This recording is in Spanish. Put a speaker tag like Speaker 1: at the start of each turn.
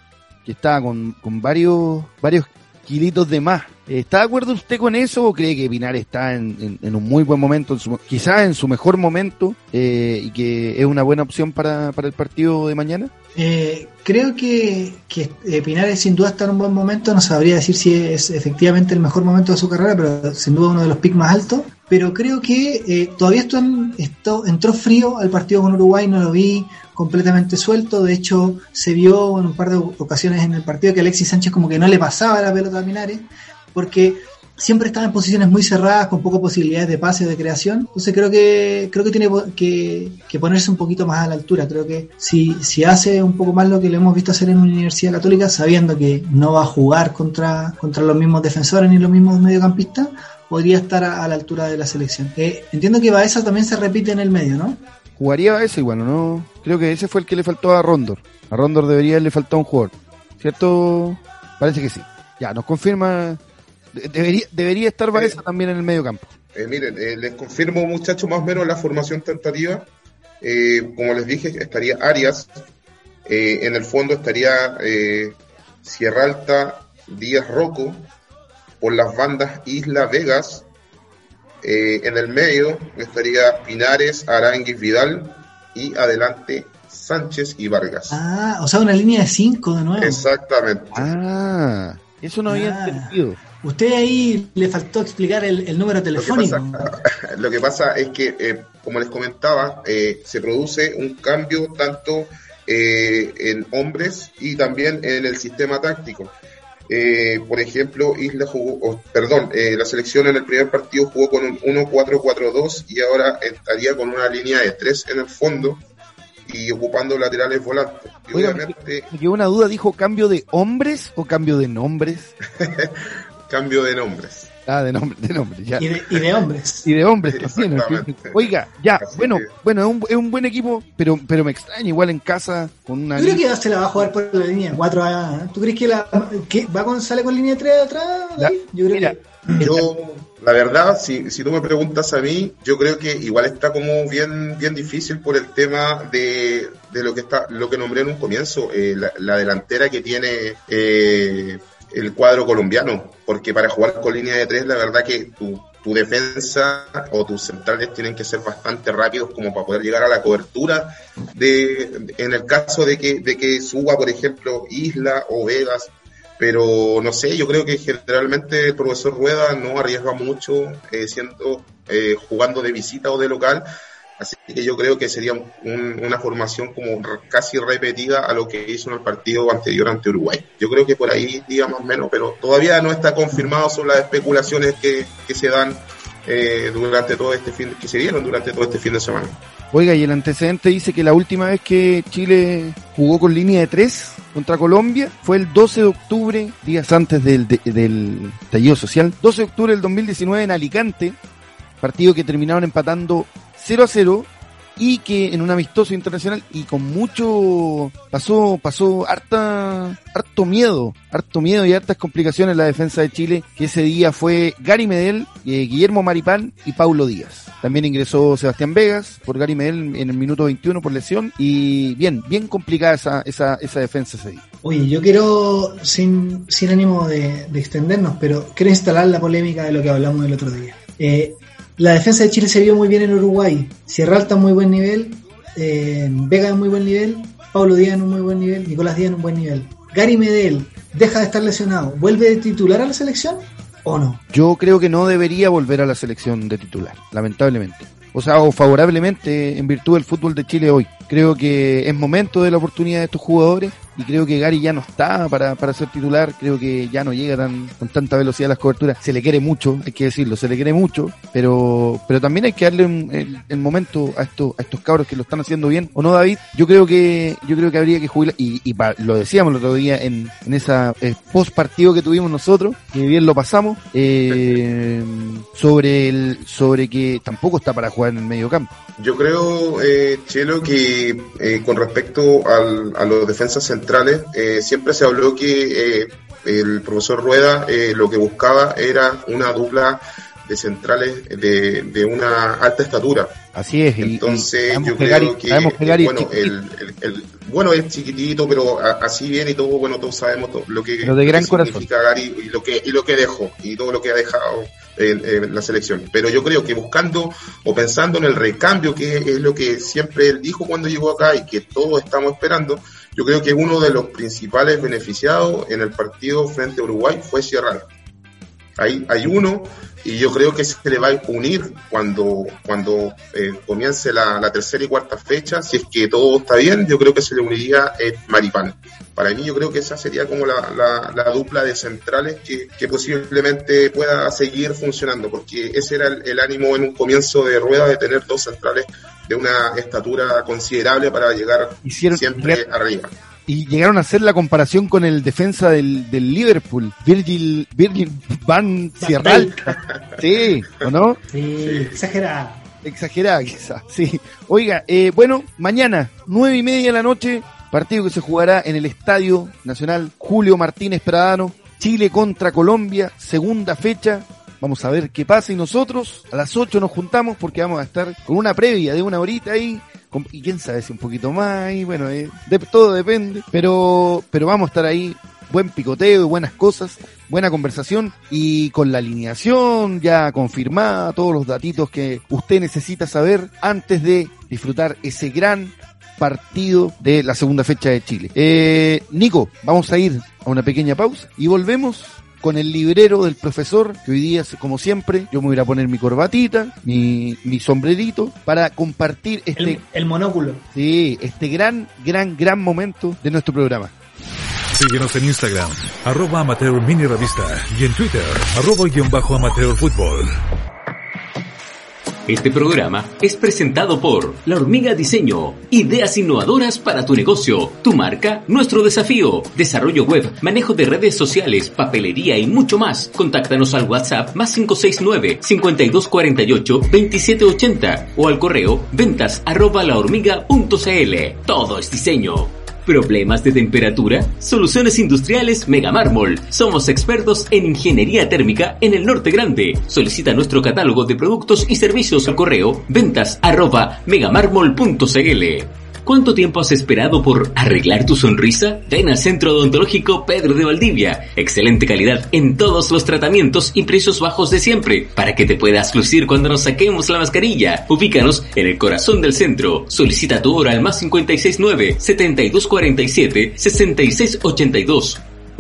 Speaker 1: que estaba con, con varios, varios kilitos de más. ¿Está de acuerdo usted con eso o cree que Pinar está en, un muy buen momento, quizás en su mejor momento eh, y que es una buena opción para, para el partido de mañana?
Speaker 2: Eh, creo que, que eh, Pinares sin duda está en un buen momento, no sabría decir si es efectivamente el mejor momento de su carrera, pero sin duda uno de los picks más altos. Pero creo que eh, todavía esto, en- esto entró frío al partido con Uruguay, no lo vi completamente suelto, de hecho se vio en un par de ocasiones en el partido que Alexis Sánchez como que no le pasaba la pelota a Pinares, porque siempre estaba en posiciones muy cerradas, con pocas posibilidades de pase o de creación. Entonces creo que creo que tiene que, ponerse un poquito más a la altura. Creo que si, si hace un poco más lo que le hemos visto hacer en una Universidad Católica, sabiendo que no va a jugar contra, contra los mismos defensores ni los mismos mediocampistas, podría estar a, a la altura de la selección. Eh, entiendo que Baeza también se repite en el medio, ¿no?
Speaker 1: Jugaría eso igual, ¿o ¿no? Creo que ese fue el que le faltó a Rondor. A Rondor debería haberle faltado un jugador. ¿Cierto? Parece que sí. Ya, nos confirma. de- Debería, debería estar Baeza también en el medio campo.
Speaker 3: Eh, miren, eh, les confirmo, muchachos, más o menos la formación tentativa. Eh, como les dije, estaría Arias. Eh, en el fondo estaría eh, Sierra Alta, Díaz Rocco. Por las bandas Isla Vegas. Eh, en el medio estaría Pinares, Aranguis, Vidal. Y adelante Sánchez y Vargas.
Speaker 2: Ah, o sea, una línea de 5 de nuevo.
Speaker 3: Exactamente.
Speaker 1: Ah, eso no había
Speaker 2: Ah.
Speaker 1: entendido.
Speaker 2: Usted ahí le faltó explicar el, el número telefónico.
Speaker 3: Lo que pasa es que, eh, como les comentaba, eh, se produce un cambio tanto eh, en hombres y también en el sistema táctico. Eh, por ejemplo, Isla jugó, perdón, eh, la selección en el primer partido jugó con un 1-4-4-2 y ahora estaría con una línea de 3 en el fondo y ocupando laterales volantes. Y
Speaker 1: Oiga,
Speaker 3: obviamente,
Speaker 1: Me una duda, ¿dijo cambio de hombres o cambio de nombres?
Speaker 3: cambio de nombres.
Speaker 1: Ah, de nombre, de nombre, ya.
Speaker 2: Y de, y de hombres.
Speaker 1: Y de hombres también. Oiga, ya,
Speaker 3: Así
Speaker 1: bueno,
Speaker 3: que-
Speaker 1: bueno, es un, es un buen equipo, pero, pero me extraña igual en casa con una
Speaker 2: Yo creo que se la va a jugar por la línea 4 a ¿Tú crees que, la, que va con, sale con línea 3 atrás?
Speaker 1: La-
Speaker 2: David? Yo creo
Speaker 1: mira,
Speaker 2: que.
Speaker 3: Yo, la verdad, si, si tú me preguntas a mí, yo creo que igual está como bien, bien difícil por el tema de, de lo que está, lo que nombré en un comienzo, eh, la, la delantera que tiene eh, el cuadro colombiano, porque para jugar con línea de tres, la verdad que tu, tu defensa o tus centrales tienen que ser bastante rápidos como para poder llegar a la cobertura de, en el caso de que, de que suba, por ejemplo, Isla o Vegas, pero no sé, yo creo que generalmente el profesor Rueda no arriesga mucho eh, siendo eh, jugando de visita o de local, así que yo creo que sería un- una formación como casi repetida a lo que hizo en el partido anterior ante Uruguay. Yo creo que por ahí diga más o menos, pero todavía no está confirmado, son las especulaciones que, se dan eh, durante todo este fin, que se dieron durante todo este fin de semana.
Speaker 1: Oiga, y el antecedente dice que la última vez que Chile jugó con línea de tres contra Colombia fue el 12 de octubre, días antes del, de- del estallido social, 12 de octubre del 2019 en Alicante, partido que terminaron empatando 0 a 0 y que en un amistoso internacional y con mucho pasó pasó harta harto miedo harto miedo y hartas complicaciones en la defensa de Chile que ese día fue Gary Medel eh, Guillermo Maripán y Paulo Díaz también ingresó Sebastián Vegas por Gary Medel en el minuto 21 por lesión y bien bien complicada esa esa, esa defensa ese día
Speaker 2: Oye, yo quiero, sin, sin ánimo de, de extendernos, pero quiero instalar la polémica de lo que hablamos el otro día. Eh, la defensa de Chile se vio muy bien en Uruguay. Sierra Alta en muy buen nivel, eh, Vega en muy buen nivel, Pablo Díaz en un muy buen nivel, Nicolás Díaz en un buen nivel. Gary Medel deja de estar lesionado, vuelve de titular a la selección. ¿O no?
Speaker 1: Yo creo que no debería volver a la selección de titular, lamentablemente. O sea, o favorablemente en virtud del fútbol de Chile hoy. Creo que es momento de la oportunidad de estos jugadores y creo que Gary ya no está para, para ser titular, creo que ya no llega tan, con tanta velocidad a las coberturas, se le quiere mucho, hay que decirlo, se le quiere mucho, pero, pero también hay que darle un- el, momento a estos, a estos cabros que lo están haciendo bien, ¿o no David? Yo creo que, yo creo que habría que jubilar, y, lo decíamos el otro día en, en esa eh, post partido que tuvimos nosotros, que bien lo pasamos, eh, sobre el, sobre que tampoco está para jugar en el medio campo.
Speaker 3: Yo creo, eh, Chelo, que eh, con respecto al- a los defensas centrales, eh, siempre se habló que eh, el profesor Rueda eh, lo que buscaba era una dupla de centrales de, de una alta estatura.
Speaker 1: Así es, y
Speaker 3: Entonces yo creo que, eh,
Speaker 1: es
Speaker 3: bueno, el, el- el- bueno es chiquitito, pero a- así bien y todo, bueno, todos sabemos todo lo que,
Speaker 1: Pero de
Speaker 3: lo
Speaker 1: gran
Speaker 3: significa Gary y lo que y lo que dejó y todo lo que ha dejado en, en la selección. Pero yo creo que buscando o pensando en el recambio, que es lo que siempre él dijo cuando llegó acá y que todos estamos esperando, yo creo que uno de los principales beneficiados en el partido frente a Uruguay fue Sierra. Hay, hay uno y yo creo que se le va a unir cuando, cuando eh, comience la, la tercera y cuarta fecha. Si es que todo está bien, yo creo que se le uniría eh, Maripán. Para mí yo creo que esa sería como la, la, la dupla de centrales que, que posiblemente pueda seguir funcionando, porque ese era el, el ánimo en un comienzo de rueda de tener dos centrales de una estatura considerable para llegar
Speaker 1: Hicieron-
Speaker 3: siempre arriba.
Speaker 1: Y llegaron a hacer la comparación con el defensa del, del Liverpool, Virgil, Virgil Van Sierral. Sí, ¿o no?
Speaker 2: Sí, exagerada.
Speaker 1: Exagerada quizás, sí. Oiga, eh, bueno, mañana, nueve y media de la noche, partido que se jugará en el Estadio Nacional Julio Martínez Pradano, Chile contra Colombia, segunda fecha. Vamos a ver qué pasa y nosotros a las 8 nos juntamos porque vamos a estar con una previa de una horita ahí y quién sabe si un poquito más y bueno, eh, de, todo depende, pero pero vamos a estar ahí buen picoteo y buenas cosas, buena conversación y con la alineación ya confirmada, todos los datitos que usted necesita saber antes de disfrutar ese gran partido de la segunda fecha de Chile. Eh, Nico, vamos a ir a una pequeña pausa y volvemos con el librero del profesor, que hoy día, como siempre, yo me voy a poner mi corbatita, mi, mi sombrerito, para compartir este,
Speaker 2: El, el monóculo.
Speaker 1: sí, este gran, gran, gran momento de nuestro programa.
Speaker 4: Síguenos en Instagram, arroba amateur mini revista y en Twitter, arroba guion bajo amateur fútbol.
Speaker 5: Este programa es presentado por La Hormiga Diseño. Ideas innovadoras para tu negocio, tu marca, nuestro desafío. Desarrollo web, manejo de redes sociales, papelería y mucho más. Contáctanos al WhatsApp más 569-5248-2780 o al correo ventas arroba lahormiga.cl. Todo es diseño. ¿Problemas de temperatura? Soluciones Industriales Mega Mármol. Somos expertos en ingeniería térmica en el Norte Grande. Solicita nuestro catálogo de productos y servicios al correo ventas arroba. ¿Cuánto tiempo has esperado por arreglar tu sonrisa? Ven al Centro Odontológico Pedro de Valdivia. Excelente calidad en todos los tratamientos y precios bajos de siempre, para que te puedas lucir cuando nos saquemos la mascarilla. Ubícanos en el corazón del centro. Solicita tu hora al más 569 7247 6682.